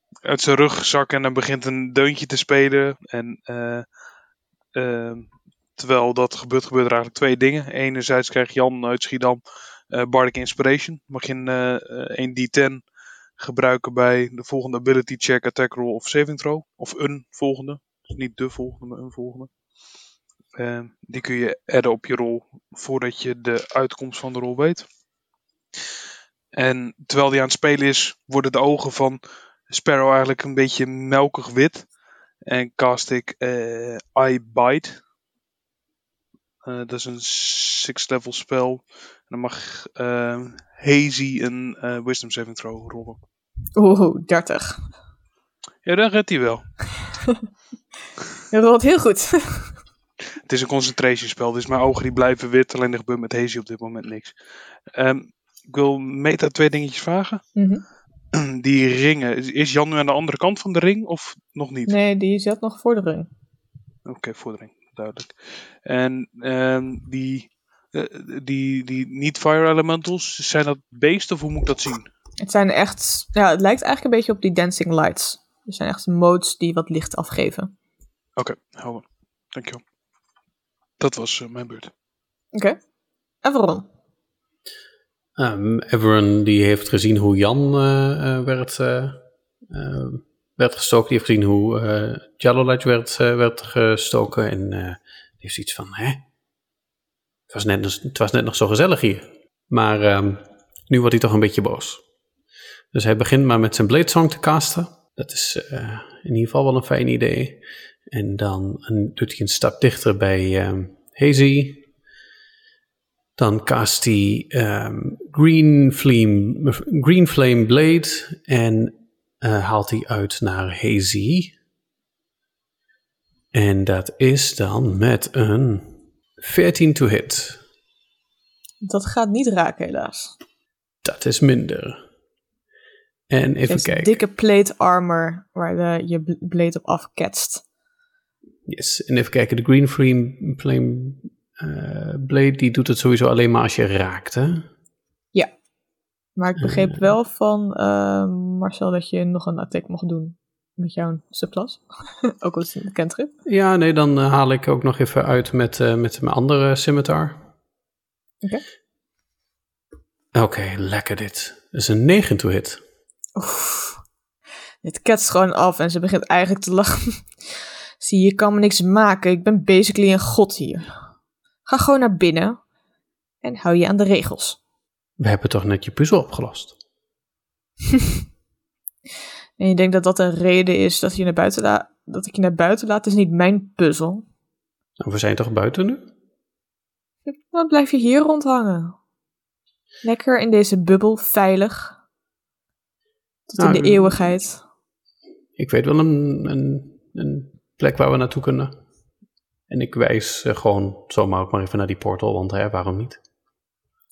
uit zijn rugzak en dan begint een deuntje te spelen. En eh, ehm, Terwijl dat gebeurt, gebeurt er eigenlijk twee dingen. Enerzijds krijgt Jan uit Schiedam eh Bardic Inspiration. Mag je een, eh, een D10 gebruiken bij de volgende ability check, attack roll of saving throw. Of een volgende. Dus niet de volgende, maar een volgende. Ehm, die kun je adden op je rol voordat je de uitkomst van de rol weet. En terwijl die aan het spelen is, worden de ogen van Sparrow eigenlijk een beetje melkig wit. En cast ik eh I Bite. Eh, dat is een sixth level spel. En dan mag eh, Hazy een eh, Wisdom Saving Throw rollen. Oeh, 30. Ja, dan redt hij wel. Je rolt heel goed. Het is een concentratiespel, dus mijn ogen die blijven wit. Alleen er gebeurt met Hazy op dit moment niks. Ehm, ik wil Meta twee dingetjes vragen. Mhm. Die ringen. is- Is Jan nu aan de andere kant van de ring of nog niet? nee, die zat nog voor de ring. Oké, vordering. Duidelijk. En ehm, die, eh, die, die niet-fire elementals, zijn dat beesten of hoe moet ik dat zien? Het zijn echt, ja, het lijkt eigenlijk een beetje op die dancing lights. Er zijn echt modes die wat licht afgeven. Oké, hou maar. Dankjewel. Dat was eh, mijn beurt. Oké. En waarom? Ehm Everon die heeft gezien hoe Jan eh, eh, werd, eh, eh, werd gestoken. Die heeft gezien hoe eh Jalolat werd, eh, werd gestoken. En eh, die heeft iets van, hè? Het was, net, nog- het was net nog zo gezellig hier. Maar ehm, nu wordt hij toch een beetje boos. Dus hij begint maar met zijn Blade Song te casten. Dat is eh, in ieder geval wel een fijn idee. En dan een- doet hij een stap dichter bij ehm Hazy. Dan cast hij ehm, Green, Flame, Green Flame Blade en eh, haalt hij uit naar Hazy. En dat is dan met een 14 to hit. Dat gaat niet raken, helaas. Dat is minder. En even Heeft kijken. dikke plate armor waar de, je bl- blade op afketst. Yes. En even kijken, de Green Flame, flame eh, Blade die doet het sowieso alleen maar als je raakt. Hè? Maar ik begreep wel van eh, Marcel dat je nog een attack mocht doen met jouw subclass. Ook al is het een cantrip. Ja, nee, dan eh, haal ik ook nog even uit met, eh, met mijn andere scimitar. Oké. Oké, lekker dit. Dat is een 9 to hit. Oef. Het ketst gewoon af en ze begint eigenlijk te lachen. Zie je, je kan me niks maken. Ik ben basically een god hier. Ga gewoon naar binnen en hou je aan de regels. We hebben toch net je puzzel opgelost? En je denkt dat dat een reden is dat, je naar buiten la- dat ik je naar buiten laat, is niet mijn puzzel. Nou, we zijn toch buiten nu? Dan blijf je hier rondhangen. Lekker in deze bubbel, veilig. Tot Nou, in de eh, eeuwigheid. Ik weet wel een, een, een plek waar we naartoe kunnen. En ik wijs eh, gewoon zomaar ook maar even naar die portal, want hè, waarom niet?